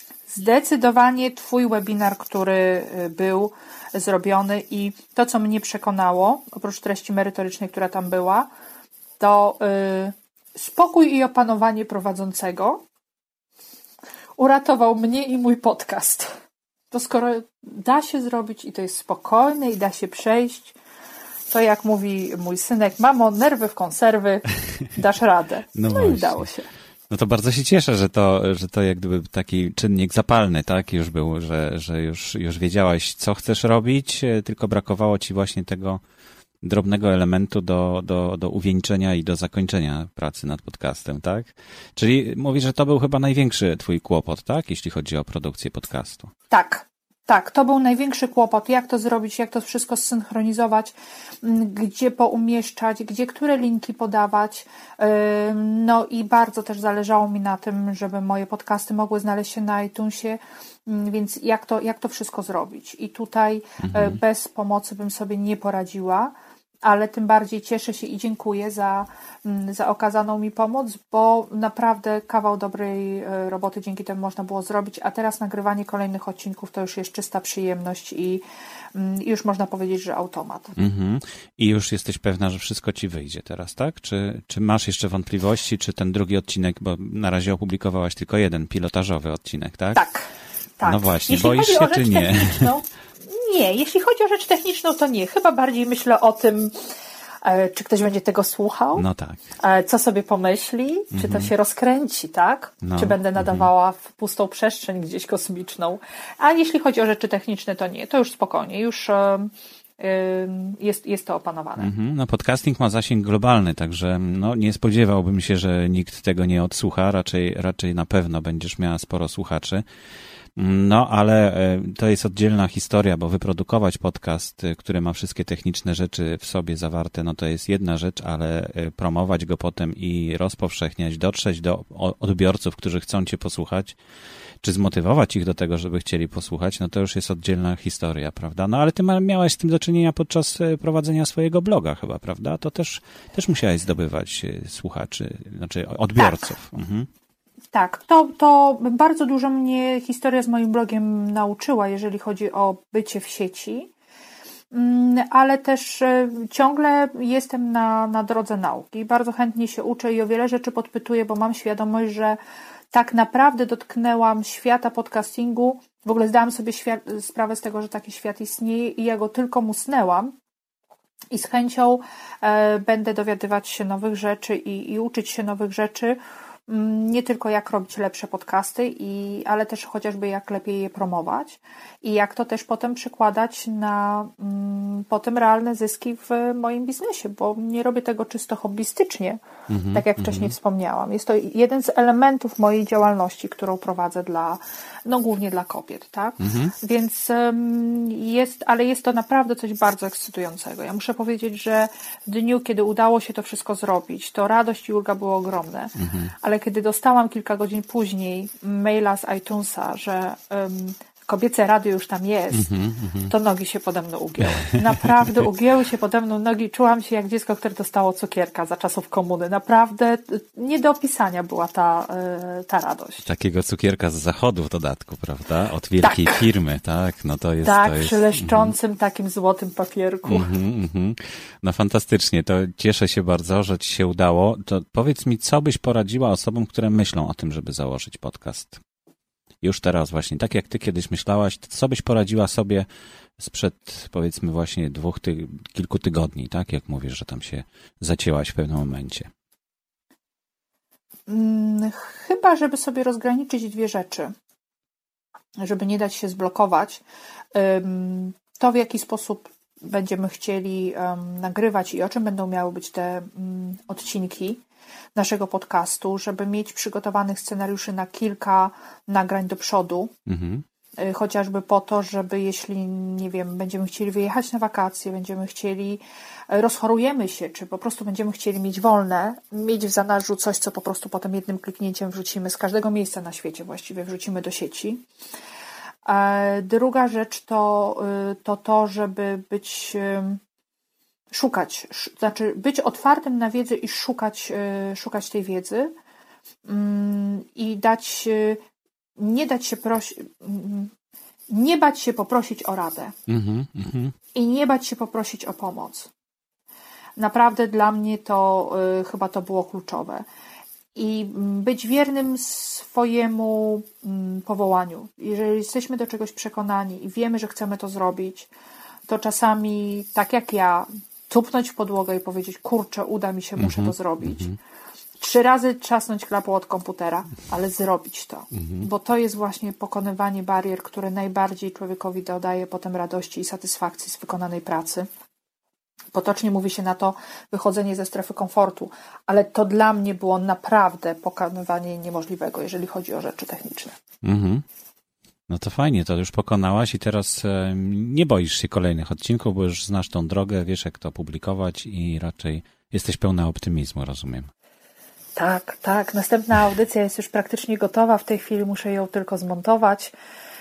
Zdecydowanie Twój webinar, który y, był zrobiony i to, co mnie przekonało, oprócz treści merytorycznej, która tam była, to yy, spokój i opanowanie prowadzącego uratował mnie i mój podcast. To skoro da się zrobić i to jest spokojne i da się przejść, to jak mówi mój synek, mamo, nerwy w konserwy, dasz radę. No, no i udało się. No to bardzo się cieszę, że to, że to jak gdyby taki czynnik zapalny, tak, już był, że, że już, już wiedziałaś, co chcesz robić, e, tylko brakowało ci właśnie tego drobnego elementu do, do, do uwieńczenia i do zakończenia pracy nad podcastem, tak? Czyli mówisz, że to był chyba największy twój kłopot, tak? Jeśli chodzi o produkcję podcastu. Tak, tak, to był największy kłopot. Jak to zrobić, jak to wszystko zsynchronizować, mm, gdzie poumieszczać, gdzie które linki podawać. No i bardzo też zależało mi na tym, żeby moje podcasty mogły znaleźć się na iTunesie, mm, więc jak to, jak to wszystko zrobić. I tutaj e, mhm. bez pomocy bym sobie nie poradziła ale tym bardziej cieszę się i dziękuję za, mm, za okazaną mi pomoc, bo naprawdę kawał dobrej e, roboty dzięki temu można było zrobić, a teraz nagrywanie kolejnych odcinków to już jest czysta przyjemność i, mm, i już można powiedzieć, że automat. Mhm. I już jesteś pewna, że wszystko ci wyjdzie teraz, tak? Czy, czy masz jeszcze wątpliwości, czy ten drugi odcinek, bo na razie opublikowałaś tylko jeden pilotażowy odcinek, tak? Tak. Tak. No właśnie, Jeśli boisz się czy nie? Nie, jeśli chodzi o rzecz techniczną, to nie. Chyba bardziej myślę o tym, e, czy ktoś będzie tego słuchał? No tak. E, co sobie pomyśli? Czy to mhm. się rozkręci, tak? No. Czy będę mhm. nadawała w pustą przestrzeń gdzieś kosmiczną? A jeśli chodzi o rzeczy techniczne, to nie. To już spokojnie. Już e, jest, jest to opanowane. Mhm. No podcasting ma zasięg globalny, także no, nie spodziewałbym się, że nikt tego nie odsłucha. Raczej, raczej na pewno będziesz miała sporo słuchaczy. No, ale e, to jest oddzielna historia, bo wyprodukować podcast, e, który ma wszystkie techniczne rzeczy w sobie zawarte, no to jest jedna rzecz, ale e, promować go potem i rozpowszechniać, dotrzeć do odbiorców, którzy chcą Cię posłuchać, czy zmotywować ich do tego, żeby chcieli posłuchać, no to już jest oddzielna historia, prawda? No ale ty miałeś z tym do czynienia podczas prowadzenia swojego bloga chyba, prawda? To też, też musiałeś zdobywać słuchaczy, znaczy odbiorców. Tak. Mhm. Tak, to, to bardzo dużo mnie historia z moim blogiem nauczyła, jeżeli chodzi o bycie w sieci, mm, ale też e, ciągle jestem na, na drodze nauki. Bardzo chętnie się uczę i o wiele rzeczy podpytuję, bo mam świadomość, że tak naprawdę dotknęłam świata podcastingu. W ogóle zdałam sobie sprawę z tego, że taki świat istnieje i ja go tylko musnęłam. I z chęcią e, będę dowiadywać się nowych rzeczy i, i uczyć się nowych rzeczy nie tylko jak robić lepsze podcasty, i, ale też chociażby jak lepiej je promować i jak to też potem przekładać na mm, potem realne zyski w moim biznesie, bo nie robię tego czysto hobbystycznie, mm-hmm, tak jak mm-hmm. wcześniej wspomniałam. Jest to jeden z elementów mojej działalności, którą prowadzę dla, no głównie dla kobiet, tak? Mm-hmm. Więc jest, ale jest to naprawdę coś bardzo ekscytującego. Ja muszę powiedzieć, że w dniu, kiedy udało się to wszystko zrobić, to radość i ulga były ogromne, ale kiedy dostałam kilka godzin później maila z iTunesa, że um, kobiece radio już tam jest, mm -hmm, to nogi się pode mną ugięły. Naprawdę ugięły się pode mną nogi. Czułam się jak dziecko, które dostało cukierka za czasów komuny. Naprawdę nie do opisania była ta, e, ta radość. Takiego cukierka z zachodu w dodatku, prawda? Od wielkiej tak. firmy, tak? No to jest. Tak, to jest, przy leszczącym mm -hmm. takim złotym papierku. Mm -hmm, no fantastycznie. To cieszę się bardzo, że ci się udało. To powiedz mi, co byś poradziła osobom, które myślą o tym, żeby założyć podcast? Już teraz właśnie, tak jak ty kiedyś myślałaś, co byś poradziła sobie sprzed powiedzmy właśnie dwóch, ty, kilku tygodni, tak? Jak mówisz, że tam się zacięłaś w pewnym momencie. Hmm, chyba, żeby sobie rozgraniczyć dwie rzeczy, żeby nie dać się zblokować. To, w jaki sposób będziemy chcieli nagrywać i o czym będą miały być te mm, odcinki, naszego podcastu, żeby mieć przygotowanych scenariuszy na kilka nagrań do przodu. Mhm. Y, chociażby po to, żeby jeśli, nie wiem, będziemy chcieli wyjechać na wakacje, będziemy chcieli, y, rozchorujemy się, czy po prostu będziemy chcieli mieć wolne, mieć w zanadrzu coś, co po prostu potem jednym kliknięciem wrzucimy z każdego miejsca na świecie, właściwie wrzucimy do sieci. Druga rzecz to y, to, to żeby być szukać, znaczy być otwartym na wiedzę i szukać, e, szukać tej wiedzy mm, i dać, nie dać się prosić, mm, nie bać się poprosić o radę mm -hmm. i nie bać się poprosić o pomoc. Naprawdę dla mnie to e, chyba to było kluczowe. I mm, być wiernym swojemu powołaniu. Jeżeli jesteśmy do czegoś przekonani i wiemy, że chcemy to zrobić, to czasami, tak jak ja, tupnąć w podłogę i powiedzieć, kurczę, uda mi się, muszę mm -hmm, to zrobić. Mm -hmm. Trzy razy trzasnąć klapą od komputera, ale zrobić to. Mm -hmm. Bo to jest właśnie pokonywanie barier, które najbardziej człowiekowi dodaje potem radości i satysfakcji z wykonanej pracy. Potocznie mówi się na to wychodzenie ze strefy komfortu, ale to dla mnie było naprawdę pokonywanie niemożliwego, jeżeli chodzi o rzeczy techniczne. Mhm. No to fajnie, to już pokonałaś i teraz e, nie boisz się kolejnych odcinków, bo już znasz tą drogę, wiesz jak to publikować i raczej jesteś pełna optymizmu, rozumiem. Tak, tak. Następna audycja jest już praktycznie gotowa. W tej chwili muszę ją tylko zmontować.